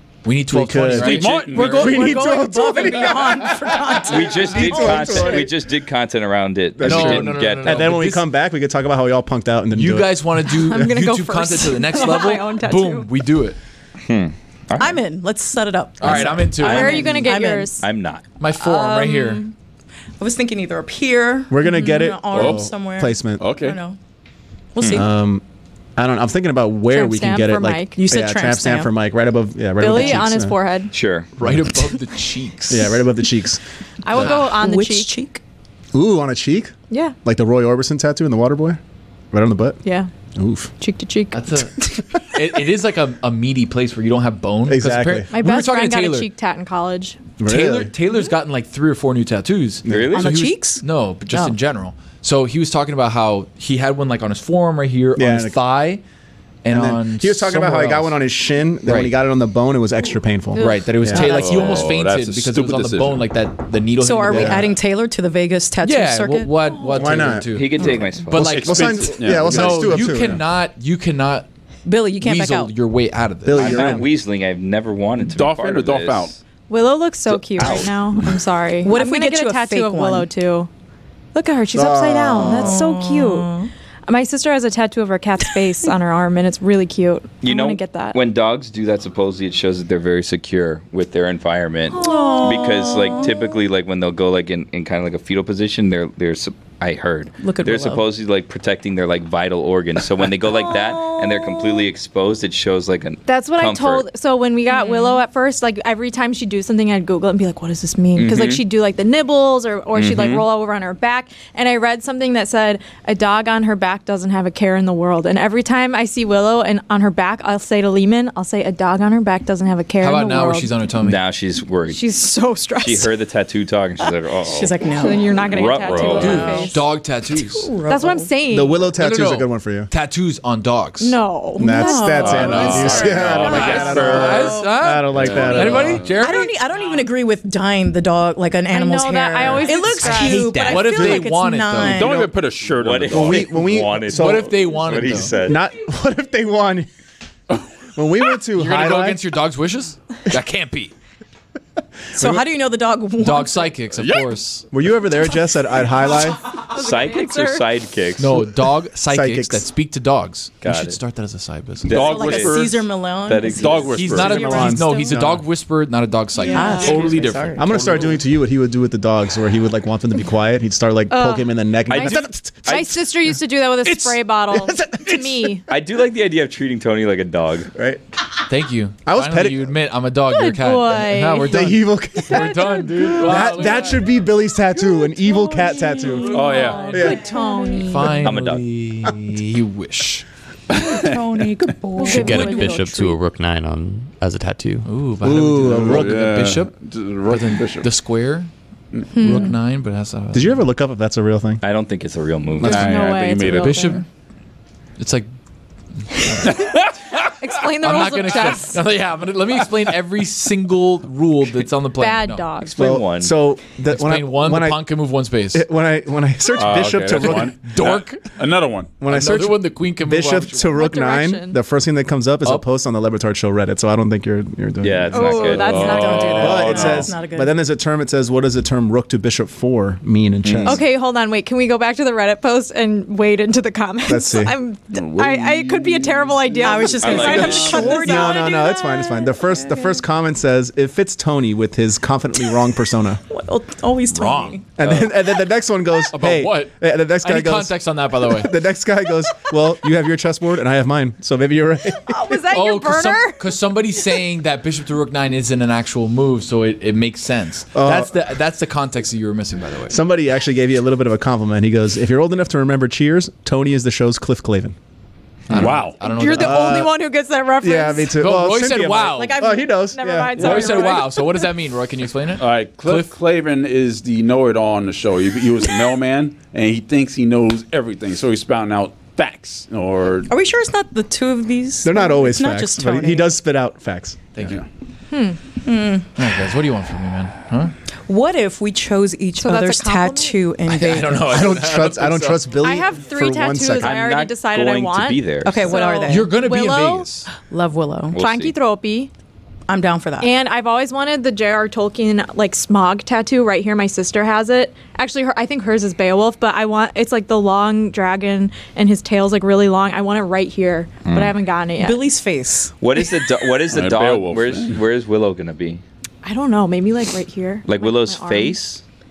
We need We twelve could. twenty. We Right? Martin, We're, go- We we're need going to- above and beyond for content. we just did content. We just did content around it. that That's we true. didn't No, no, no, get no, that. and then but when we this- come back, we could talk about how we all punked out and then You guys want to do I'm gonna go YouTube first. content to the My next level? own tattoo. Boom, we do it. Hmm. I'm in. Let's set it up. All right, I'm into Where it. are you gonna get I'm in. Um, yours? Um, I'm not. My forearm right here. I was thinking either up here. We're gonna get mm, it. Arm Oh. somewhere. placement. I Okay. don't know. We'll see. Um, I don't. know. I'm thinking about where Tramp we can stamp get it. for Like Mike. You said yeah, tramp stamp stamp. for Mike, right above. Yeah, right above the Billy cheeks, on his yeah. forehead. Sure. Right above the cheeks. Yeah, right above the cheeks. Uh, I will go on the Which cheek. cheek? Ooh, on a cheek, Yeah, like the Roy Orbison tattoo in the Water Boy, right on the butt. yeah, Oof. cheek to cheek. That's a. it, it is like a, a meaty place where you don't have bone. 'Cause Exactly. apparent- My we were best talking friend to got Taylor. a cheek tat in college. Taylor Really? Taylor's gotten like three or four new tattoos. Really? On the he was- cheeks? No, but just Oh. in general. So he was talking about how he had one like on his forearm right here, Yeah, on his and- thigh, and, And then on. he was talking about how he somewhere got else. one on his shin. Then when Right. he got it on the bone, it was extra painful. Right, that it was Yeah. ta- like he almost Oh, fainted that's a because it was stupid on the decision. bone, like that the needle. So hit are the we bone. adding Taylor to the Vegas tattoo Yeah, circuit? Oh. wh- what what Why Taylor not? too? He could take my spot. But like, We'll sign, yeah, we'll sign no, Stu up you too. cannot you cannot Billy, you can't weasel back out. your way out of this. Billy, I'm you're not in. weaseling. I've never wanted to. Dolphin be part or of dolphin this. out? Willow looks so cute right now. I'm sorry. What I'm if we gonna get you a a tattoo fake of Willow one? too? Look at her. She's upside down. That's so cute. My sister has a tattoo of her cat's face on her arm, and it's really cute. You I know, want to get that. when dogs do that, supposedly it shows that they're very secure with their environment because, like, typically, like when they'll go like in, in kind of like a fetal position, they're they're. sup- I heard. Look at they're Willow. supposedly like protecting their like vital organs. So when they go like that and they're completely exposed, it shows like an. That's what I comfort. told. So when we Mm-hmm. got Willow at first, like every time she'd do something, I'd Google it and be like, "What does this mean?" Because like Mm-hmm. Mhm. she'd do like the nibbles, or or she'd like Mhm. roll over on her back. And I read something that said a dog on her back doesn't have a care in the world. And every time I see Willow and on her back, I'll say to Lehman, "I'll say a dog on her back doesn't have a care." How in about the now where world. she's on her tummy? Now she's worried. She's so stressed. She heard the tattoo talk and she's like, oh. She's like, no. So then you're not gonna get tattooed on Dude, your face. dog tattoos. That's what I'm saying. The willow tattoo is a good one for you. Tattoos on dogs. No. That's- that's Oh, animal no. abuse. Yeah, I don't like that at Guys, all. huh? I don't like that at all. Anybody? Jeremy? I don't. e- I don't even agree with dyeing the dog like an animal's know that. hair. I always it get looks stressed. cute, I hate but that. I What if feel they like it's want it, though? not. Don't even put a shirt on. What the if- dog. When we- when we- Wanted. so- What if they wanted What he though? said. Not what if they wanted? When we went to You're gonna go highlight- against your dog's wishes? That can't be. So how do you know the dog? Wants Dog psychics, of course. Were you ever there, Jess? At, at High Life? Psychics or sidekicks? No, dog psychics, Psychics. that speak to dogs. Got you should it. start that as a side business. Dog like a whisperers. Caesar Malone? That Is he- dog He's not a Caesar he's, no. He's a Malone. dog whisperer, not a dog psychic. Yeah. Totally different. I'm gonna start doing to you what he would do with the dogs, where he would like want them to be quiet. He'd start like Uh, poke him in the neck. And I do- My sister used to do that with a spray bottle. to me, I do like the idea of treating Tony like a dog. right? Thank you. I was Finally, petting- You admit I'm a dog. you're a cat. boy. Now we're The done. evil. We're done, dude. Wow, That look that should be Billy's tattoo, an evil cat tattoo. Oh yeah. good Tony. Finally, I'm a dog. you wish. Tony, good boy. Should Get a bishop to a rook nine on as a tattoo. Ooh, but how do we do Ooh, that? a rook, and Yeah. the bishop, D- Rook and bishop. the square, rook nine, but that's not. Hmm. Did you ever look up if that's a real thing? I don't think it's a real movie. Nah, No yeah, I way, think you it's a made real it. bishop? thing. It's like Explain the I'm rules not gonna of chess. explain. No, yeah, I'm gonna, let me explain every single rule that's on the plane. Bad no. dog. Explain Well, one. So that when Explain I one. when the I pawn can move one space. it- when I when I search Oh, bishop okay, to that's rook one. Dork. Another one. when I Another search one. The queen can move bishop one. to rook nine, direction? the first thing that comes up is a Up. post on the Libertard Show Reddit. So I don't think you're you're doing. yeah, that. it's not good. that's not Don't do that. But No, it says, that's not a good. but then there's a term. It says, what does the term rook to bishop four mean in chess? Okay, hold on. Wait, can we go back to the Reddit post and wade into the comments? Let's see. I'm, I, I could be a terrible idea. I was just gonna say, have to cut this No, out. no, no. It's fine. It's fine. The first, the first comment says, it fits Tony with his confidently wrong persona. Well, always Tony. Wrong. And then, and then the next one goes, About hey, what? and the next guy Any goes, context on that, by the way? the next guy goes, well, you have your chessboard and I have mine, so maybe you're right. Oh, was that your burner? because somebody's saying that bishop to rook nine isn't an actual move, so it, it makes sense. Uh, that's the that's the context that you were missing, by the way. Somebody actually gave you a little bit of a compliment. He goes, if you're old enough to remember Cheers, Tony is the show's Cliff Clavin. Wow. I don't know. You're the that- only one who gets that reference. Yeah, me too. No, Well, Roy said Cynthia might. wow. Like, I've oh, he knows. never yeah. mind, Yeah. sorry. Roy said Roy. wow. So what does that mean, Roy? Can you explain it? All right, Cliff, Clavin is the know-it-all on the show. He, he was the mailman, and he thinks he knows everything, so he's spouting out facts or Are we sure it's not the two of these? They're not always It's not facts, just but he- Tony. Hmm. he does spit out facts. Thank you. All right, guys. What do you want from me, man? Huh? What if we chose each So that's a other's compliment? tattoo and I don't know. I don't trust. I don't trust Billy. I have three for one tattoos second. I already not decided going I want. to be there. Okay, what are they? You're gonna be in Willow? Vegas. Love Willow. We'll see. Tropy. I'm down for that. And I've always wanted the J.R. Tolkien like smog tattoo right here. My sister has it. Actually, her I think hers is Beowulf, but I want it's like the long dragon and his tail's like really long. I want it right here, Mm. but I haven't gotten it yet. Billy's face. What is the do- what is the Uh, dog? Beowulf, where's man. where's Willow gonna be? I don't know, maybe like right here. Like Willow's my arm. face?